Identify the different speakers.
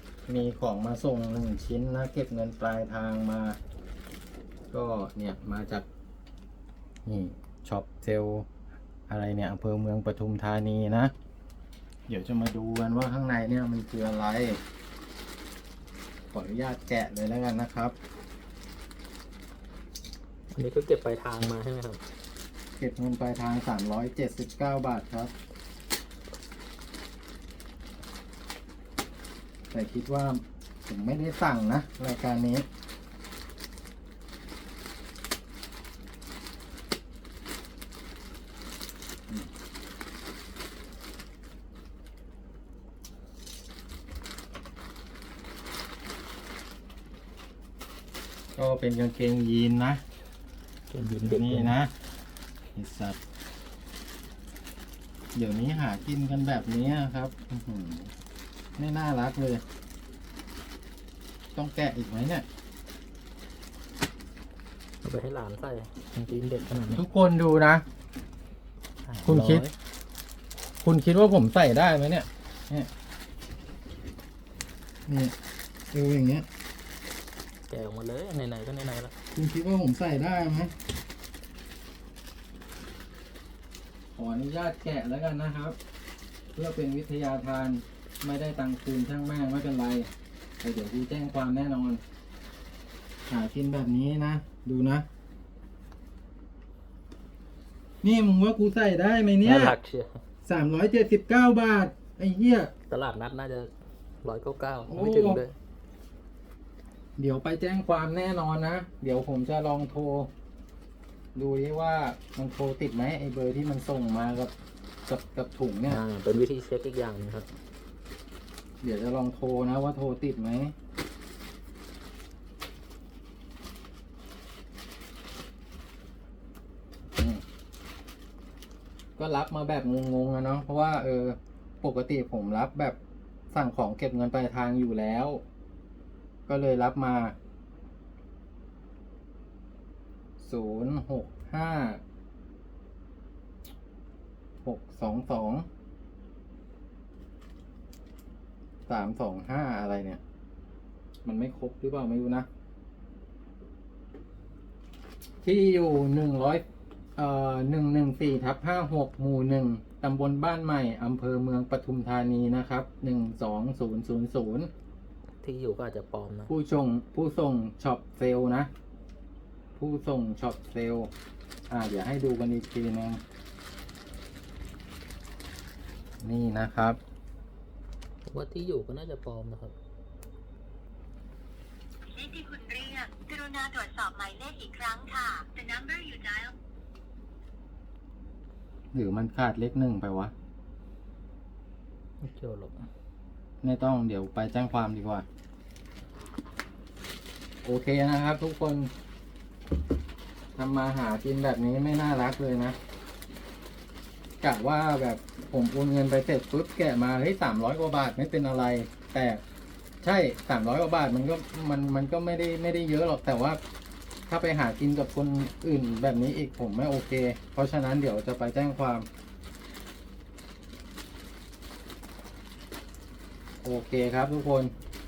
Speaker 1: มีของมาส่งหนึ่งชิ้นนะ เก็บเงินปลายทางมา ก็เนี่ยมาจากนี่ช็อปเซลอะไรเนี่ยอำเภอเมืองปทุมธานีนะ เดี๋ยวจะมาดูกันว่าข้างในเนี่ยมันคืออะไร ขออนุญาตแกะเลยแล้วกันนะครับ
Speaker 2: อันนี้ก็เก็บปลายทางมาใช่ไหมครับ
Speaker 1: เก็บเงินปลายทาง 379 บาทครับ แต่คิดว่าผมไม่ได้สั่งนะ รายการนี้ ก็เป็นกางเกงยีนนะ
Speaker 2: เก็บยืนเด็ก
Speaker 1: นี่นะ ไอสัตว์ เดี๋ยวนี้หากินกันแบบนี้ครับอื้อหือไม่น่ารักเลย ต้องแกะอีกไหมเนี่ย
Speaker 2: เอาไปให้หลานใส่กางเกงเด็กขนาดนี้
Speaker 1: ทุกคนดูนะ คุณคิด
Speaker 2: ร้อย
Speaker 1: คุณคิดว่าผมใส่ได้ไหมเนี่ยเนี่ยนี่ดูอย่างเงี้ย
Speaker 2: แกะออกมาเลยไหนๆก็ไหนๆแล้ว
Speaker 1: คุณคิดว่าผมใส่ได้ไหม ขออนุญาตแกะแล้วกันนะครับ เพื่อเป็นวิทยาทานไม่ได้ตังค์คืนช่างแม่งไม่เป็นไรแต่เดี๋ยวกูแจ้งความแน่นอน หากินแบบนี้นะ ดูนะ นี่มึงว่ากูใส่ได้ไหมเนี่ย
Speaker 2: น่ารักเชียว
Speaker 1: สามร้อยเจ็ดสิบเก้าบาท ไอ้เหี้ย
Speaker 2: ตลาดนัดน่าจะร้อยเก้าเก้า
Speaker 1: โอ้
Speaker 2: ไม่ถึงเลย
Speaker 1: เดี๋ยวไปแจ้งความแน่นอนนะ เดี๋ยวผมจะลองโทร ดูดิว่ามันโทรติดไหมไอ้เบอร์ที่มันส่งมากับกับกับถุงเนี่ย
Speaker 2: อ่าเป็นวิธีเช็คอีกอย่างหนึงครับ
Speaker 1: เดี๋ยวจะลองโทรนะว่าโทรติดไหม อืม ก็รับมาแบบงงๆอะเนาะ เพราะว่าเออ ปกติผมรับแบบสั่งของเก็บเงินปลายทางอยู่แล้ว ก็เลยรับมา ศูนย์หกห้าหกสองสองสามสองห้าอะไรเนี่ย มันไม่ครบหรือเปล่าไม่รู้นะ ที่อยู่หนึ่งร้อยเอ่อหนึ่งหนึ่งสี่ทับห้าหกหมู่หนึ่งตำบลบ้านใหม่ อำเภอเมืองปทุมธานีนะครับหนึ่งสองศูนย์ศูนย์ศูนย์
Speaker 2: ที่อยู่ก็อาจจะปลอมนะ
Speaker 1: ผู้ส่งผู้ส่งช็อปเซลลนะ ผู้ส่งช็อปเซลลอ่าเดี๋ยวให้ดูกันอีกทีนึงนี่นะครับ
Speaker 2: ว่าที่อยู่ก็น่าจะปลอมนะครับ
Speaker 3: เลขที่คุณเรียกกรุณาตรวจสอบหมายเลขอีกครั้งค่ะ The number you dial
Speaker 1: หรือมันขาดเลขหนึ่งไปวะ
Speaker 2: ไม่เกี่ยวหรอก
Speaker 1: ไม่ต้องเดี๋ยวไปแจ้งความดีกว่า โอเคนะครับทุกคน ทำมาหากินแบบนี้ไม่น่ารักเลยนะกะว่าแบบผมโอนเงินไปเสร็จปุ๊บแกะมาเฮ้ยสามร้อยกว่าบาทไม่เป็นอะไร แต่ใช่สามร้อยกว่าบาทมันก็มันมันก็ไม่ได้ไม่ได้เยอะหรอกแต่ว่า ถ้าไปหากินกับคนอื่นแบบนี้อีกผมไม่โอเค เพราะฉะนั้นเดี๋ยวจะไปแจ้งความ โอเคครับทุกคน